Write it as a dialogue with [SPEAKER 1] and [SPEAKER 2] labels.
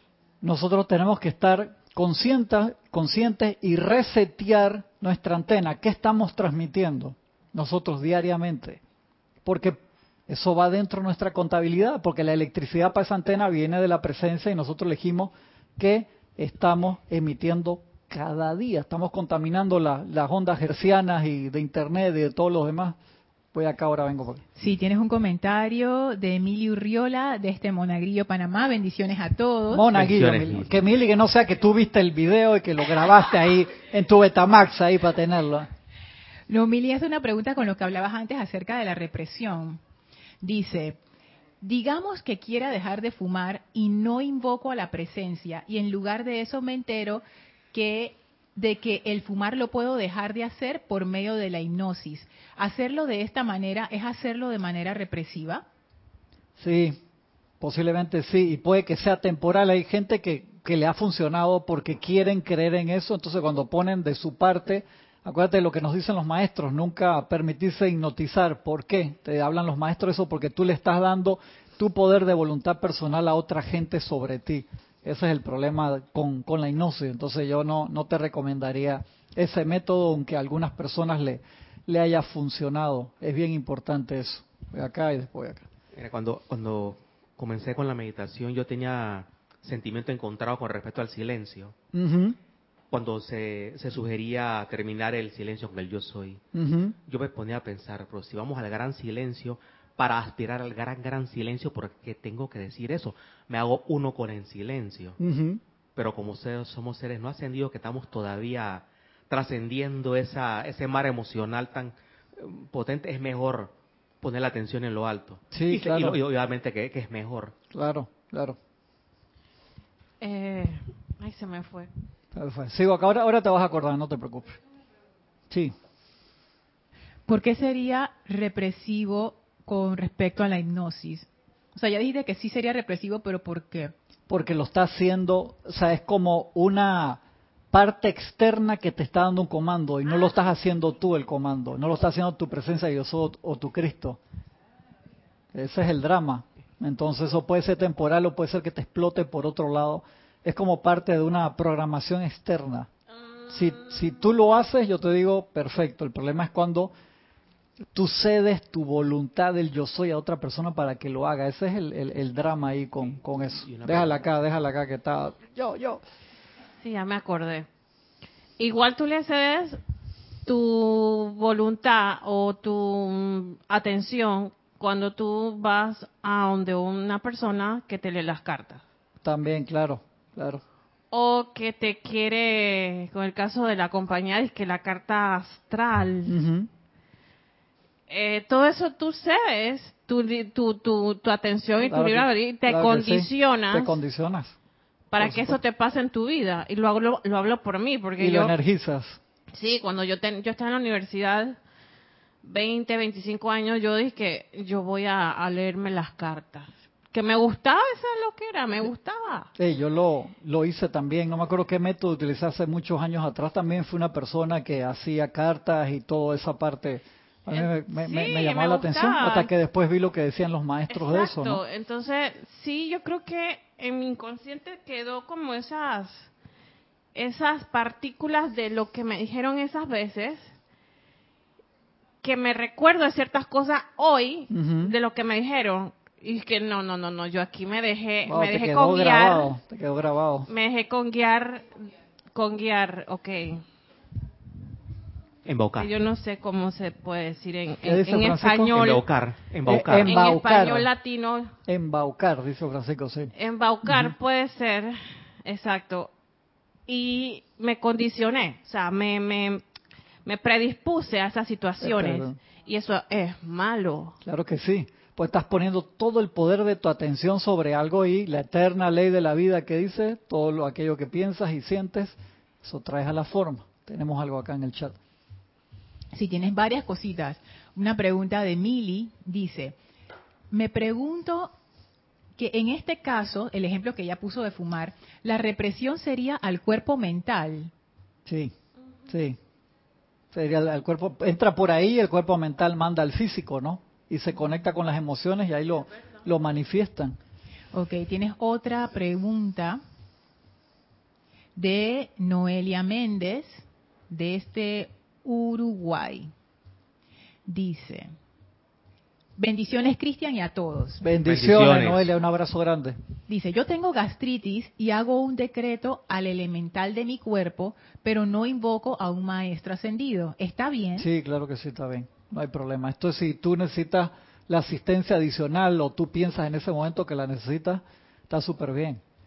[SPEAKER 1] nosotros tenemos que estar conscientes, conscientes y resetear nuestra antena. ¿Qué estamos transmitiendo nosotros diariamente? Porque eso va dentro de nuestra contabilidad, porque la electricidad para esa antena viene de la presencia y nosotros elegimos que estamos emitiendo cada día. Estamos contaminando las ondas hercianas y de internet y de todos los demás Voy acá ahora, vengo. Por...
[SPEAKER 2] Sí, tienes un comentario de Emilio Urriola de este Monagrillo, Panamá. Bendiciones a todos.
[SPEAKER 1] Monagrillo, que Mili, que no sea que tú viste el video y que lo grabaste ahí en tu Betamax ahí para tenerlo.
[SPEAKER 2] No, Mili hace una pregunta con lo que hablabas antes acerca de la represión. Dice, digamos que quiera dejar de fumar y no invoco a la presencia y en lugar de eso me entero que de que el fumar lo puedo dejar de hacer por medio de la hipnosis. ¿Hacerlo de esta manera es hacerlo de manera represiva?
[SPEAKER 1] Sí, posiblemente sí, y puede que sea temporal. Hay gente que, que le ha funcionado porque quieren creer en eso, entonces cuando ponen de su parte, acuérdate de lo que nos dicen los maestros, nunca permitirse hipnotizar. ¿Por qué? Te hablan los maestros eso porque tú le estás dando tu poder de voluntad personal a otra gente sobre ti. Ese es el problema con, con la hipnosis. Entonces yo no, no te recomendaría ese método, aunque a algunas personas le, le haya funcionado. Es bien importante eso. Voy acá y después acá.
[SPEAKER 3] cuando, cuando comencé con la meditación yo tenía sentimiento encontrado con respecto al silencio. Cuando se, se, sugería terminar el silencio con el yo soy, yo me ponía a pensar, pero si vamos al gran silencio, para aspirar al gran, gran silencio, porque tengo que decir eso? Me hago uno con el silencio. Pero como somos seres no ascendidos, que estamos todavía trascendiendo esa, ese mar emocional tan eh, potente, es mejor poner la atención en lo alto.
[SPEAKER 1] Sí, claro.
[SPEAKER 3] Y, obviamente que, es mejor.
[SPEAKER 1] Claro, claro.
[SPEAKER 4] Eh, ay, se me fue.
[SPEAKER 1] Sigo acá, ahora, ahora te vas a acordar, no te preocupes. Sí.
[SPEAKER 2] ¿Por qué sería represivo con respecto a la hipnosis? O sea, ya dijiste que sí sería represivo, pero ¿por qué?
[SPEAKER 1] Porque lo está haciendo, o sea, es como una parte externa que te está dando un comando y no lo estás haciendo tú el comando, no lo está haciendo tu presencia de Dios o tu Cristo. Ese es el drama. Entonces eso puede ser temporal o puede ser que te explote por otro lado. Es como parte de una programación externa. Si, si tú lo haces, yo te digo, perfecto. El problema es cuando tú cedes tu voluntad del yo soy a otra persona para que lo haga. Ese es el, el, drama ahí con, con eso. Déjala acá, déjala acá que está... Yo, yo.
[SPEAKER 4] Sí, ya me acordé. Igual tú le cedes tu voluntad o tu atención cuando tú vas a donde una persona que te lee las cartas.
[SPEAKER 1] También, claro, claro.
[SPEAKER 4] O que te quiere, con el caso de la compañía, es que la carta astral. Eh, todo eso tú cedes, tu, tu, tu, tu atención y tu libre te condicionas.
[SPEAKER 1] Te condicionas.
[SPEAKER 4] Para que eso te pase en tu vida. Y lo hablo, lo hablo por mí, porque
[SPEAKER 1] y
[SPEAKER 4] lo
[SPEAKER 1] energizas.
[SPEAKER 4] Sí, cuando yo, yo estaba en la universidad, 20, 25 años, yo dije que yo voy a, leerme las cartas. Que me gustaba esa lo que era, me gustaba.
[SPEAKER 1] Sí, yo lo, lo hice también, no me acuerdo qué método utilicé hace muchos años atrás. También fui una persona que hacía cartas y toda esa parte. A mí me, me, llamaba la atención hasta que después vi lo que decían los maestros de eso. ¿no?
[SPEAKER 4] Entonces, sí, yo creo que en mi inconsciente quedó como esas, esas partículas de lo que me dijeron esas veces que me recuerdo de ciertas cosas hoy de lo que me dijeron y que no no no no yo aquí me dejé me dejé con guiar
[SPEAKER 1] grabado, te quedó grabado
[SPEAKER 4] me dejé con guiar con guiar ok
[SPEAKER 3] embaucar.
[SPEAKER 4] Yo no sé cómo se puede decir en, en, español.
[SPEAKER 3] Embaucar
[SPEAKER 4] embaucar. en español latino.
[SPEAKER 1] Embaucar dice Francisco sí.
[SPEAKER 4] Embaucar puede ser exacto y me condicioné o sea me me me predispuse a esas situaciones. Y eso es malo.
[SPEAKER 1] Claro que sí. Pues estás poniendo todo el poder de tu atención sobre algo y la eterna ley de la vida que dice, todo lo, aquello que piensas y sientes, eso traes a la forma. Tenemos algo acá en el chat.
[SPEAKER 2] Si tienes varias cositas. Una pregunta de Mili dice, me pregunto que en este caso, el ejemplo que ella puso de fumar, la represión sería al cuerpo mental.
[SPEAKER 1] Sí, sí. Sería el cuerpo entra por ahí, el cuerpo mental manda al físico, ¿no? Y se conecta con las emociones y ahí lo, lo manifiestan.
[SPEAKER 2] Ok, tienes otra pregunta de Noelia Méndez, de este Uruguay. Dice, Bendiciones, Cristian, y a todos.
[SPEAKER 1] Bendiciones, Noelia, un abrazo grande.
[SPEAKER 2] Dice, yo tengo gastritis y hago un decreto al elemental de mi cuerpo, pero no invoco a un maestro ascendido. ¿Está bien?
[SPEAKER 1] Sí, claro que sí, está bien. No hay problema. Esto es si tú necesitas la asistencia adicional o tú piensas en ese momento que la necesitas, está súper bien.